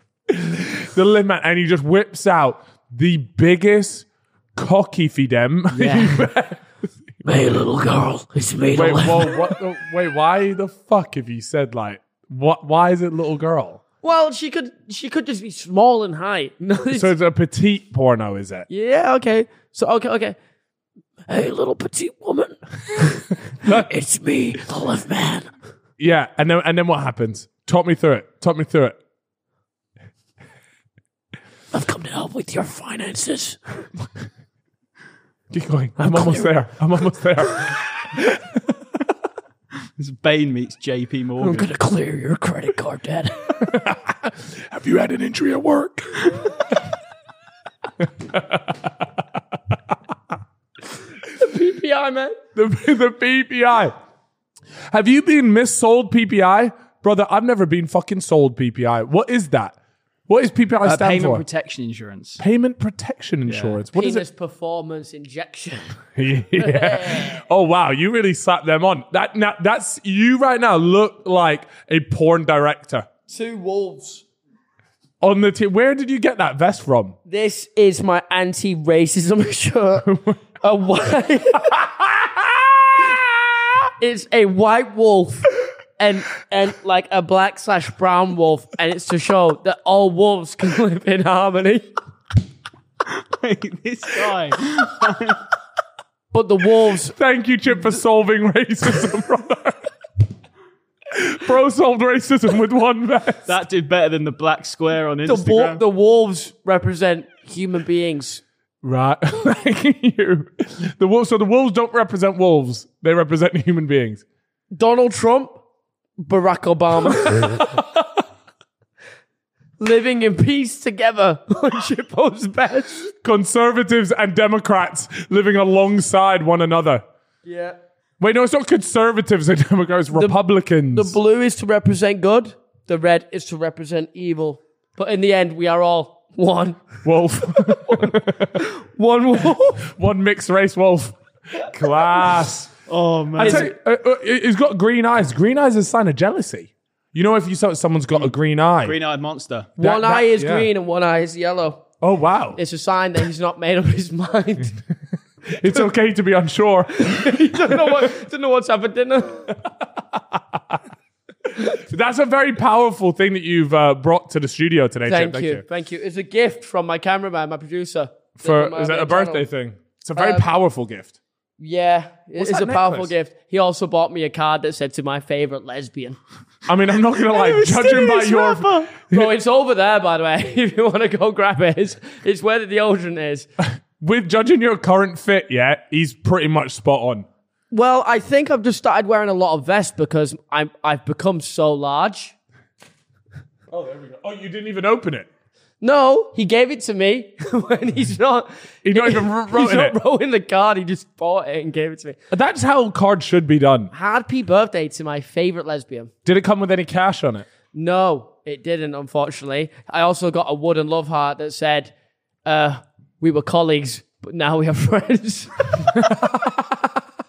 the lift man. And he just whips out the biggest cocky fidem. Hey, little girl, it's me. wait, the left. whoa, what the, wait, why the fuck have you said like what why is it little girl? Well, she could she could just be small in height. No, it's- So it's a petite porno, is it? yeah, okay. So okay, okay. Hey, little petite woman, it's me, the left man. Yeah, and then and then what happens? Talk me through it. Talk me through it. I've come to help with your finances. Keep going. I'm almost there. I'm almost there. This Bane meets JP I'm Morgan. gonna clear your credit card debt. Have you had an injury at work? PI man. The, the PPI. Have you been missold PPI? Brother, I've never been fucking sold PPI. What is that? What is PPI Uh, stand payment for? protection insurance. payment protection insurance. What is it? Penis performance injection. yeah. Oh wow, you really slapped them on. That now that's you right now look like a porn director. Two wolves. On the t- where did you get that vest from? This is my anti-racism shirt. a white. it's a white wolf and and like a black slash brown wolf, and it's to show that all wolves can live in harmony. this guy. But the wolves, Thank you, Chip, for solving racism, brother. Bro solved racism with one vest. That did better than the black square on the, Instagram. wol- the wolves represent human beings. Right. Thank you. The wolves. So the wolves don't represent wolves. They represent human beings. Donald Trump, Barack Obama. Living in peace together on Chippo's best. Conservatives and Democrats living alongside one another. Yeah. Wait, no, it's not conservatives and Democrats. Republicans. The blue is to represent good. The red is to represent evil. But in the end, we are all one. wolf. One wolf. one mixed race wolf. Class. oh man. It's like, uh, uh, he's got green eyes. Green eyes is a sign of jealousy. You know, if you saw someone's got a green eye. Green-eyed monster. that- one that- eye is yeah. green and one eye is yellow. Oh wow! It's, It's a sign that he's not made up his mind. okay to be unsure. don't, know what, don't know what's up at dinner. That's a very powerful thing that you've uh, brought to the studio today. Chip. Thank, you. Thank you. It's a gift from my cameraman, my producer. For is it a birthday thing? thing? It's a very Um, powerful gift. Yeah, it's that a powerful necklace? gift. He also bought me a card that said to my favorite lesbian. I mean, I'm not gonna lie. Judging by your Bro, it's over there, by the way. If you want to go grab it, it's, it's where the deodorant is. with judging your current fit, yeah, he's pretty much spot on. Well, I think I've just started wearing a lot of vests because I'm I've become so large. Oh, there we go. Oh, you didn't even open it. No, he gave it to me when he's not. He's not even wr- he's wrote in not it. wrote in the card. He just bought it and gave it to me. That's how cards should be done. Happy birthday to my favorite lesbian. Did it come with any cash on it? No, it didn't. Unfortunately, I also got a wooden love heart that said, uh, "We were colleagues, but now we are friends."